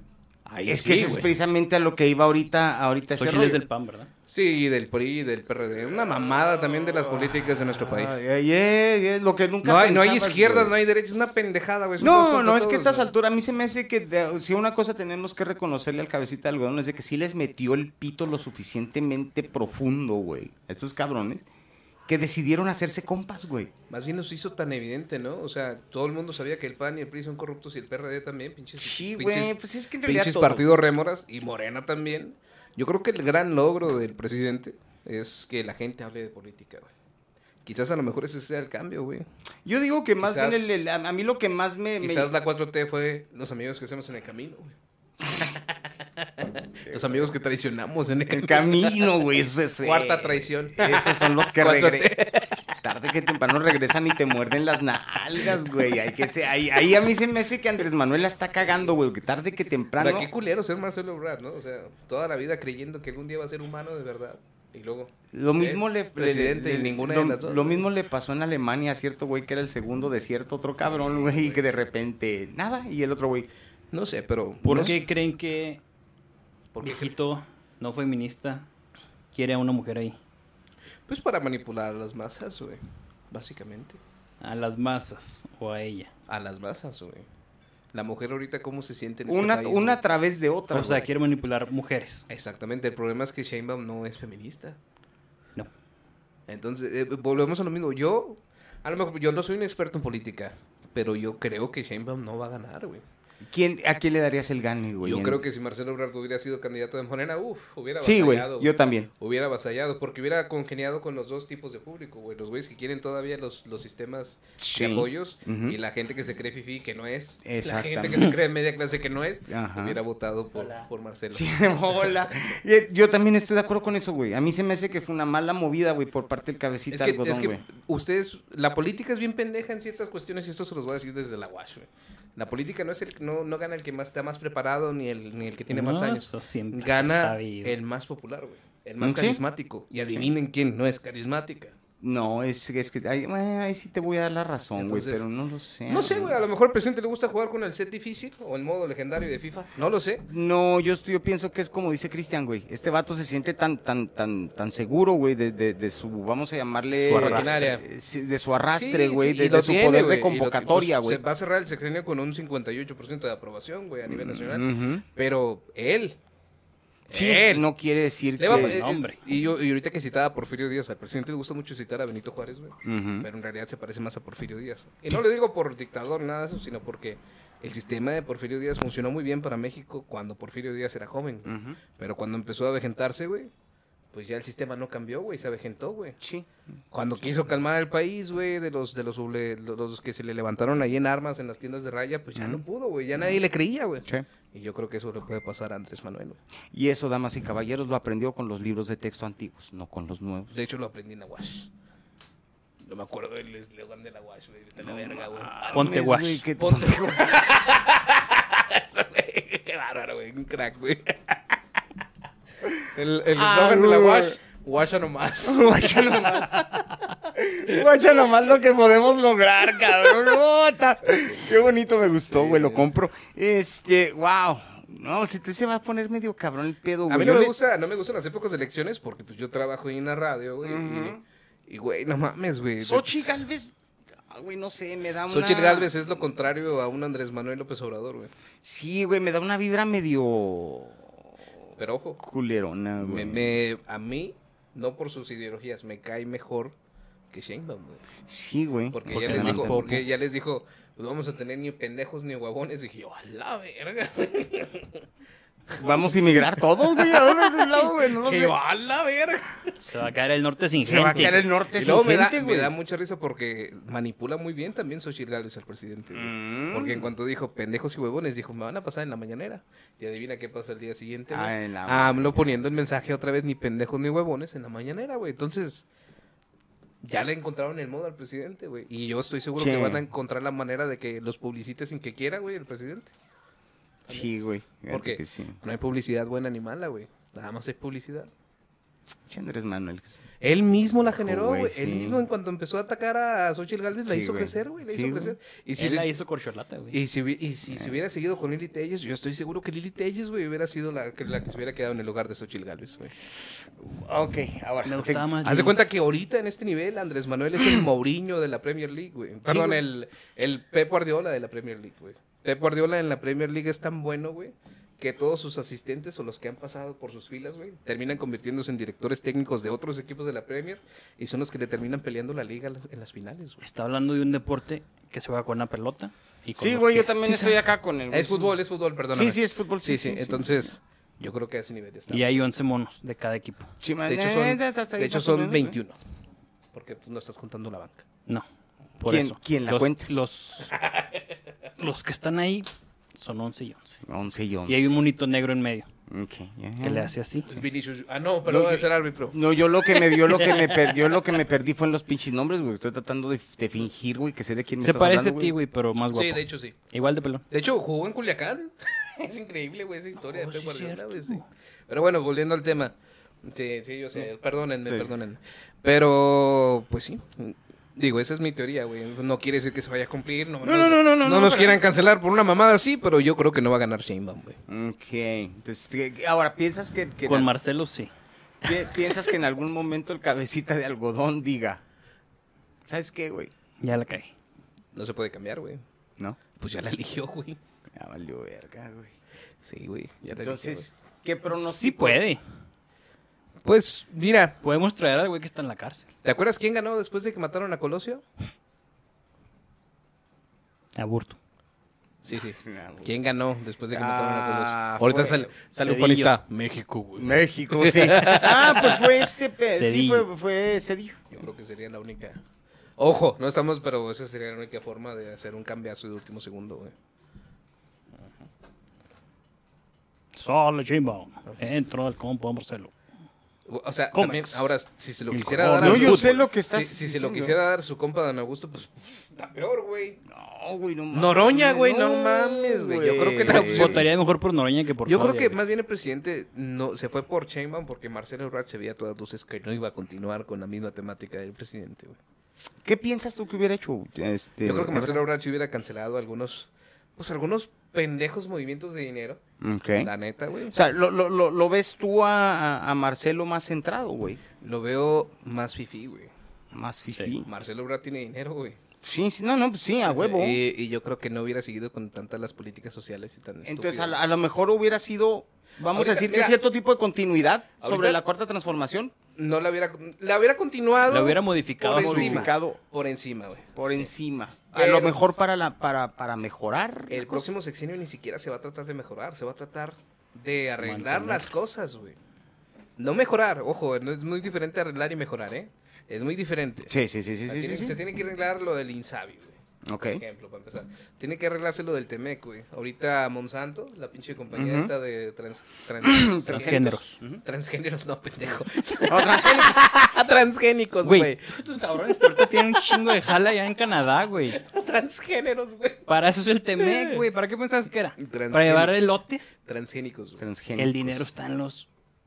Ahí Es sí, que eso es güey. precisamente a lo que iba ahorita, ahorita ese Xochitl rollo. es del PAN, ¿verdad? Sí, del PRI, del PRD. Una mamada también de las políticas de nuestro país. Ah, yeah, yeah, yeah, lo que nunca No hay, no hay pensabas, izquierdas, güey. no hay derechas, es una pendejada, güey. Es un todos No, contra no, es todos, que a estas güey. alturas a mí se me hace que de- si una cosa tenemos que reconocerle al cabecita de algodón es de que sí les metió el pito lo suficientemente profundo, güey, a estos cabrones que decidieron hacerse compas, güey. Más bien nos hizo tan evidente, ¿no? O sea, todo el mundo sabía que el PAN y el PRI son corruptos y el PRD también, pinches. Sí, pinches- güey, pues es que en realidad pinches todo- partidos rémoras y Morena también. Yo creo que el gran logro del presidente es que la gente hable de política, güey. Quizás a lo mejor ese sea el cambio, güey. Yo digo que más Quizás- bien el- el- a a mí lo que más me, me- Quizás la 4T fue los amigos que hacemos en el camino, güey. los amigos que traicionamos en el el camino. camino, güey, eso es Cuarta traición. traición. Esos son los que Cuatro regresan. Tarde que temprano regresan y te muerden las nalgas, güey. Hay que se- ahí, ahí a mí se me hace que Andrés Manuel la está cagando, güey. Que tarde que temprano. Ahora, qué culero ser Marcelo Ebrard, ¿no? O sea, toda la vida creyendo que algún día va a ser humano de verdad. Y luego... Lo mismo ¿eh? le, le- Presidente le- y ninguna lo, de las dos. lo mismo le pasó en Alemania a cierto güey que era el segundo de cierto otro cabrón, güey, y que de repente nada y el otro güey. No sé, pero... ¿Por no qué creen que ¿Por qué viejito no feminista quiere a una mujer ahí? sé. Pues para manipular a las masas, güey. Básicamente. A las masas o a ella. A las masas, güey. La mujer ahorita cómo se siente en este Una, país, una a güey. través de otra. O sea, güey. quiere manipular mujeres. Exactamente, el problema es que Sheinbaum no es feminista. Entonces, eh, volvemos a lo mismo. Yo, a lo mejor, yo no soy un experto en política, pero yo creo que Sheinbaum no va a ganar, güey. ¿Quién, ¿A quién le darías el gane, güey? Yo En- creo que si Marcelo Ebrard hubiera sido candidato de Morena, uff, hubiera Sí, güey, avasallado, yo también. Hubiera avasallado, porque hubiera congeniado con los dos tipos de público, güey. Los güeyes que quieren todavía los, los sistemas Sí. de apoyos Ujú. y la gente que se cree fifi que no es. La gente que Exactamente. se cree media clase que no es, Ajá. hubiera votado por, Hola. por Marcelo. Sí, hola. Y- eh, Yo también estoy de acuerdo con eso, güey. A mí se me hace que fue una mala movida, güey, por parte del cabecita Es que, algodón, es que güey. ustedes, la política es bien pendeja en ciertas cuestiones y esto se los voy a decir desde la WASH, güey. La política no es el no, no gana el que más está más preparado ni el, ni el que tiene más No, años. eso siempre se ha Gana sabido. el más popular, güey. El más ¿Mm, ¿Sí? carismático. Y adivinen quién no es carismática. No, es, es que ay, bueno, ahí sí te voy a dar la razón, güey, Entonces, pero no lo sé. No sé, güey. A lo mejor al presidente le gusta jugar con el set difícil o el modo legendario de FIFA. No lo sé. No, yo, estoy- yo pienso que es como dice Cristian, güey. Este vato se siente tan, tan, tan, tan seguro, güey, de, de- de su, vamos a llamarle... Su arrastre. eh, sí, De su arrastre, Sí, güey, sí, y de, lo de su tiene, poder güey, y de lo tiene. convocatoria, Pues, güey. Se va a cerrar el sexenio con un 58% de aprobación, güey, a Mm. nivel nacional. Ujú. Pero él, Sí, Él. no quiere decir Le va a que... poner- No, hombre. Y, yo, y ahorita que citaba a Porfirio Díaz, al presidente le gusta mucho citar a Benito Juárez, güey. Ujú. Pero en realidad se parece más a Porfirio Díaz. Y no le digo por dictador, nada de eso, sino porque el sistema de Porfirio Díaz funcionó muy bien para México cuando Porfirio Díaz era joven. güey. Ujú. Pero cuando empezó a vejentarse, güey, pues ya el sistema no cambió, güey, se avejentó, güey. Sí. Cuando quiso calmar al país, güey, de los, de los, suble- los- los que se le levantaron ahí en armas en las tiendas de raya, pues ya no pudo, güey, ya nadie le creía, güey. Mm. Sí. Y yo creo que eso le puede pasar a Andrés Manuel, güey. Y eso, damas y caballeros, lo aprendió con los libros de texto antiguos, no con los nuevos. De hecho, lo aprendí en la WASH. No me acuerdo del eslogan de la WASH, güey. Vete a la verga, güey. Ponte Mames, guash. güey, que- Ponte guash. Eso, güey. Qué bárbaro, güey. Un crack, güey. El el Ah, eslogan de la güey. WASH, WASH nomás. Guacha nomás. Guacha nomás lo que podemos lograr, cabrón. No, está- Qué bonito me gustó, Sí. güey, lo compro. Este, wow. No, si te se va a poner medio cabrón el pedo, güey. A mí no Yo me, le- gusta, no me gustan las épocas de elecciones porque pues, yo trabajo ahí en la radio, güey. y- Ujú. Y, güey, no mames, güey. Xochitl Galvez. ah, Güey, no sé, me da una. Xochitl Galvez es lo contrario a un Andrés Manuel López Obrador, güey. Sí, güey, me da una vibra medio. Pero ojo, culerona, me, güey. me- a mí, no por sus ideologías, me cae mejor que Sheinbaum, güey. Sí, güey. Porque, Porque ya les además dijo, tampoco. porque ya les dijo, no vamos a tener ni pendejos ni huevones. dije yo, a la verga. Vamos a inmigrar todos, güey. A un lado, güey. No lo Dije sé. yo, a la verga. Se va a caer el norte sin Se va a gente. caer el norte Y sin luego me da, gente, me güey. da mucha risa porque manipula muy bien también Xochitl Gálvez al presidente. güey. Mm. Porque en cuanto dijo pendejos y huevones, dijo, me van a pasar en la mañanera. Y adivina qué pasa el día siguiente. güey. Ah, en la Ah, AMLO poniendo el mensaje otra vez, ni pendejos ni huevones en la mañanera, güey. Entonces, ya le encontraron el modo al presidente, güey. Y yo estoy seguro Sí. que van a encontrar la manera de que los publicite sin que quiera, güey, el presidente. Sí, güey. fíjate Porque que sí. no hay publicidad buena ni mala, güey. Nada más hay publicidad. Che, Andrés Manuel. Él mismo la generó, güey, güey. Él sí. mismo, en cuanto empezó a atacar a Xochitl Galvez, la Sí, hizo güey. crecer, güey. La Sí, hizo güey. crecer. Y si, Él la les- hizo corcholata, güey. y si, hubi- y si Eh. se hubiera seguido con Lili Telles, yo estoy seguro que Lili Telles, güey, hubiera sido la, que- la que se hubiera quedado en el lugar de Xochitl Galvez, güey. Ok, ahora. Me gustaba más. Haz de Lili. cuenta que ahorita en este nivel Andrés Manuel es el Mourinho de la Premier League, güey. Perdón, güey. el, el Pep Guardiola de la Premier League, güey. Pep Guardiola en la Premier League es tan bueno, güey, que todos sus asistentes o los que han pasado por sus filas, güey, terminan convirtiéndose en directores técnicos de otros equipos de la Premier y son los que le terminan peleando la liga a las- en las finales, güey. Está hablando de un deporte que se juega con una pelota. Y con Sí, los güey, yo pies. también estoy acá con el. Es fútbol, es fútbol, perdón. Sí, sí, es fútbol. Sí, sí, entonces yo creo que a ese nivel está. Y hay 11 monos de cada equipo. Sí, man, de hecho eh, son, hasta ahí de hecho, más o son menos, ¿eh? 21, porque tú no estás contando la banca. No. Por ¿Quién- eso. quién la los, cuenta? Los, los que están ahí son 11 y 11. ¿eh? 11 y 11. Y hay un monito negro en medio que le hace así. Entonces, Vinicius- ah, no, perdón, No, yo- es el árbitro. No, yo lo que me vio, lo que me perdió, lo que me perdí fue en los pinches nombres, güey. Estoy tratando de, de fingir, güey, que sé de quién me Se estás parece hablando, a ti, güey, pero más guapo. Sí, de hecho sí. Igual de pelón. De hecho, jugó en Culiacán. es increíble, güey, esa historia Oh, de Pep sí, Guardiola, cierto. güey, sí. Pero bueno, volviendo al tema. Sí, sí, yo sé. Perdónenme, Sí. perdónenme. Pero, pues sí. Digo, esa es mi teoría, güey. No quiere decir que se vaya a cumplir. No, no, no, no, no, no, nos pero- quieran cancelar por una mamada así, pero yo creo que no va a ganar Sheinbaum, güey. Ok. Entonces, ¿qué- qué- ahora, ¿piensas que, que, Con en- Marcelo sí. que- ¿piensas que en algún momento el cabecita de algodón diga? ¿Sabes qué, güey? Ya la caí. No se puede cambiar, güey. No. Pues ya la eligió, güey. Ya valió verga, güey. Sí, güey. ya la eligió, Entonces, ¿qué pronóstico? Sí puede. güey. Pues, mira, Podemos traer al güey que está en la cárcel. ¿te acuerdas quién ganó después de que mataron a Colosio? Aburto. Sí, sí. Ah, güey. ¿Quién ganó después de que mataron a Ah, Colosio? Ahorita fue sale, sale un Cedillo. panista. México, güey. México, sí. Ah, pues fue este. pe- Sí, Cedillo. fue, fue Cedillo. Yo creo que sería la única. Ojo, no estamos, pero esa sería la única forma de hacer un cambiazo de último segundo, güey. Solo chimbo. Entro al compa Marcelo. O sea, Comex. también, ahora, si se lo El quisiera cojón. dar No, al yo fútbol, sé lo que estás Si, si se lo diciendo. quisiera dar su compa Don Augusto, pues está peor, güey. No, güey, no mames. Noroña, güey, no mames, güey. Yo creo que la güey. Sí. opción- Votaría mejor por Noroña que por Yo creo Claudia, que güey. más bien el presidente no se fue por Sheinbaum porque Marcelo Ebrard se veía a todas luces que no iba a continuar con la misma temática del presidente, güey. ¿Qué piensas tú que hubiera hecho? Este, Yo creo que Marcelo Ebrard? Ebrard sí hubiera cancelado algunos, pues algunos pendejos movimientos de dinero. Ok. La neta, güey. O sea, lo, lo, lo, lo ves tú a, a- a Marcelo más centrado, güey. Lo veo más fifí, güey. Más fifí. Marcelo Ebrard tiene dinero, güey. Sí, sí, no, no, pues sí, a huevo. Y, y yo creo que no hubiera seguido con tantas las políticas sociales y tan Entonces, a, estúpidas. la- a lo mejor hubiera sido, vamos Ahorita, a decir, mira. que cierto tipo de continuidad sobre Ahorita- la cuarta transformación No la hubiera... La hubiera continuado... La hubiera modificado. por por encima. modificado Por encima, güey. por encima. Pero- a lo mejor para, la, para, para mejorar. El próximo sexenio ni siquiera se va a tratar de mejorar, se va a tratar de arreglar Mantener. las cosas, güey. No mejorar, ojo, no es muy diferente arreglar y mejorar, ¿eh? Es muy diferente. Sí, sí, sí, sí, O sea, sí, tiene- sí, Se sí. tiene que arreglar lo del Insabi, güey. Ok. Por ejemplo, para empezar. Tiene que arreglarse lo del Temec, güey. Ahorita Monsanto, la pinche compañía Ujú. esta de trans, trans- Transgéneros. Transgéneros, no, pendejo. Otras gentes. transgénicos, Güey, güey. estos cabrones ahorita tienen un chingo de jala ya en Canadá, güey. Transgéneros, güey. Para eso es el Temec, güey. ¿Para qué pensabas que era? Transgénicos. Para llevar elotes. Transgénicos, güey. Transgénicos. El dinero está en los